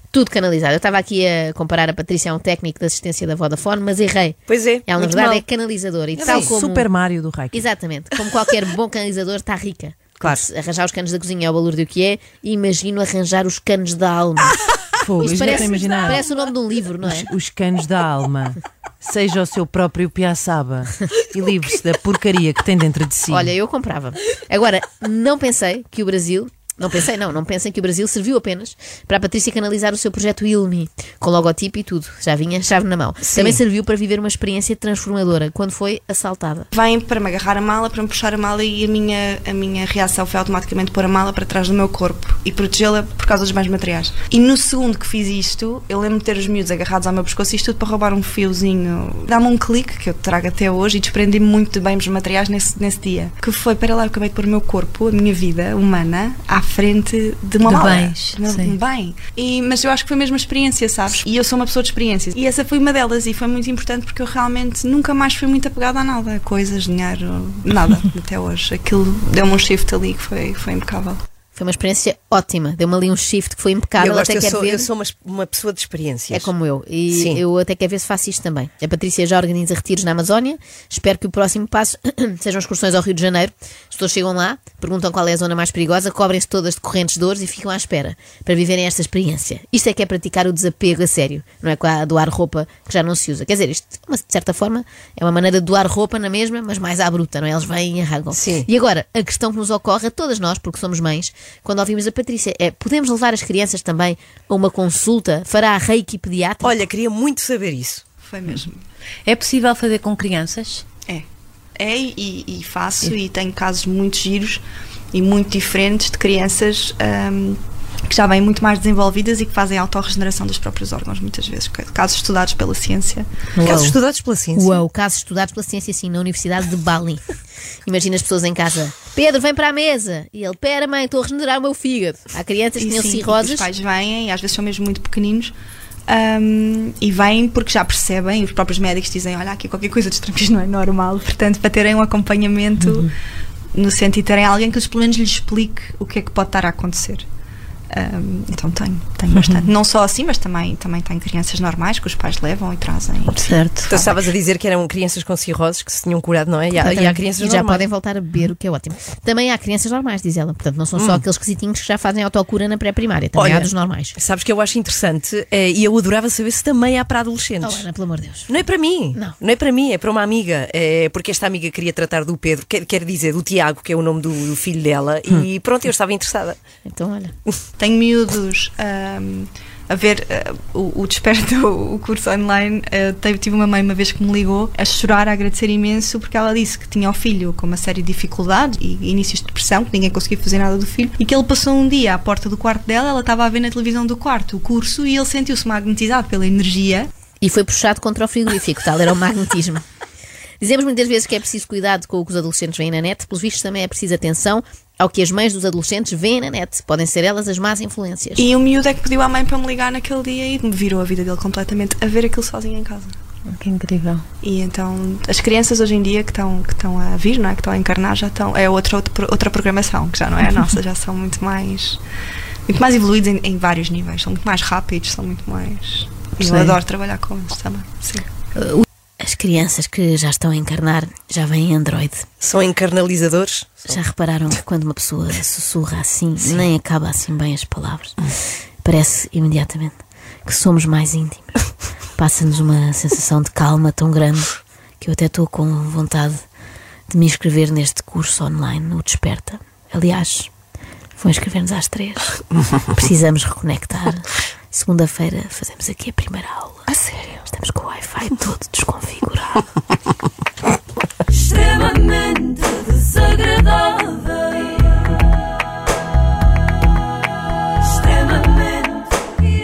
Tudo canalizado. Eu estava aqui a comparar a Patrícia a um técnico de assistência da Vodafone, mas errei. Pois é, Ela, na muito verdade, mal. é canalizadora. E É tal o como... Super Mario do Reiki. Exatamente. Como qualquer bom canalizador está rica. Claro. Se Arranjar os canos da cozinha é o valor do que é. e Imagino arranjar os canos da alma. Fogo, Isto isto não parece, estou a imaginar. parece o nome de um livro, não é? Os, os canos da alma. Seja o seu próprio piaçaba e livre-se da porcaria que tem dentro de si. Olha, eu comprava. Agora, não pensei que o Brasil. Não pensei, não, não pensem que o Brasil serviu apenas para a Patrícia canalizar o seu projeto Ilmi, com logotipo e tudo. Já vinha chave na mão. Também serviu para viver uma experiência transformadora quando foi assaltada. Vêm para me agarrar a mala, para me puxar a mala e a minha, a minha reação foi automaticamente pôr a mala para trás do meu corpo e protegê-la por causa dos meus materiais. E no segundo que fiz isto, eu lembro de ter os miúdos agarrados ao meu pescoço e isto tudo para roubar um fiozinho. Dá-me um clique, que eu trago até hoje, e desprendi-me muito bem dos materiais nesse, nesse dia. Que foi para lá, eu acabei de pôr o meu corpo, a minha vida humana, à frente de uma De mala. bens, Não- sim. bem. E, mas eu acho que foi mesmo a experiência, sabes? E eu sou uma pessoa de experiências. E essa foi uma delas e foi muito importante porque eu realmente nunca mais fui muito apegada a nada. Coisas, dinheiro, nada, até hoje. Aquilo deu-me um shift ali que foi, foi impecável. Foi uma experiência ótima. Deu-me ali um shift que foi impecável. Eu, gosto, até eu, quero sou, ver. eu sou uma, uma pessoa de experiências. É como eu. E Sim. eu até quero ver se faço isto também. A Patrícia já organiza retiros na Amazónia. Espero que o próximo passo sejam excursões ao Rio de Janeiro. As pessoas chegam lá, perguntam qual é a zona mais perigosa, cobrem-se todas de correntes de ouros e ficam à espera para viverem esta experiência. Isto é que é praticar o desapego a sério. Não é com a doar roupa que já não se usa. Quer dizer, isto, mas, de certa forma, é uma maneira de doar roupa na mesma, mas mais à bruta, não é? Eles vêm e arrancam. Sim. E agora, a questão que nos ocorre a todas nós, porque somos mães, quando ouvimos a Patrícia, é: podemos levar as crianças também a uma consulta? Fará a reiki pediatra? Olha, queria muito saber isso. Foi mesmo. É possível fazer com crianças? É. É e, e faço e tenho casos muito giros e muito diferentes de crianças ahm, que já vêm muito mais desenvolvidas e que fazem autorregeneração dos próprios órgãos, muitas vezes. Casos estudados pela ciência. Casos estudados pela ciência. Uau, casos estudados pela ciência, sim, na Universidade de Bali. Imagina as pessoas em casa: Pedro, vem para a mesa. E ele: Pera, mãe, estou a regenerar o meu fígado. Há crianças que E tinham sim, cirroses. Os pais vêm, e às vezes são mesmo muito pequeninos, hum, e vêm porque já percebem, os próprios médicos dizem: olha, aqui qualquer coisa de estrabismo não é normal, portanto, para terem um acompanhamento Uhum. no sentido de terem alguém que lhes, pelo menos lhes explique o que é que pode estar a acontecer. Hum, então tenho, Uhum. tenho bastante. Não só assim, mas também, também tenho crianças normais que os pais levam e trazem. Certo. Tá Então estavas a dizer que eram crianças com cirroses que se tinham curado, não é? E há, e há crianças e já normais. podem voltar a beber, o que é ótimo. Também há crianças normais, diz ela. Portanto, não são Hum. só aqueles quesitinhos que já fazem autocura na pré-primária. Também há Olha, dos normais. Sabes que eu acho interessante eh, e eu adorava saber se também há para adolescentes. Oh, Ana, pelo amor de Deus. Não é para mim. Não. é para mim, é para uma amiga. É porque esta amiga queria tratar do Pedro, quer, quer dizer, do Tiago, que é o nome do, do filho dela, e pronto, eu estava interessada. Então, olha. Tenho miúdos hum, a ver eh, o, o Desperta, o curso online. eh, teve- tive uma mãe uma vez que me ligou a chorar, a agradecer imenso, porque ela disse que tinha o filho com uma série de dificuldades e inícios de depressão, que ninguém conseguia fazer nada do filho, e que ele passou um dia à porta do quarto dela, ela estava a ver na televisão do quarto o curso e ele sentiu-se magnetizado pela energia E foi puxado contra o frigorífico, tal era o magnetismo. Dizemos muitas vezes que é preciso cuidado com o que os adolescentes veem na net, pelos vistos também é preciso atenção ao que as mães dos adolescentes veem na net. Podem ser elas as más influências. E o miúdo é que pediu à mãe para me ligar naquele dia e me virou a vida dele completamente a ver aquilo sozinho em casa. Que incrível. E então as crianças hoje em dia que estão que estão a vir, não é? que estão a encarnar, já estão é outra outra outra programação que já não é a nossa, já são muito mais muito mais evoluídos em, em vários níveis, são muito mais rápidos, são muito mais. Sim. Eu adoro trabalhar com eles também. Sim. As crianças que já estão a encarnar já veem Android. São encarnalizadores. Já repararam que quando uma pessoa sussurra assim, nem acaba assim bem as palavras, parece imediatamente que somos mais íntimos. Passa-nos uma sensação de calma tão grande que eu até estou com vontade de me inscrever neste curso online no Desperta. Aliás, vou inscrever-nos às três. Precisamos reconectar. Segunda-feira fazemos aqui a primeira aula. A sério. todo desconfigurado. extremamente desagradável. Extremamente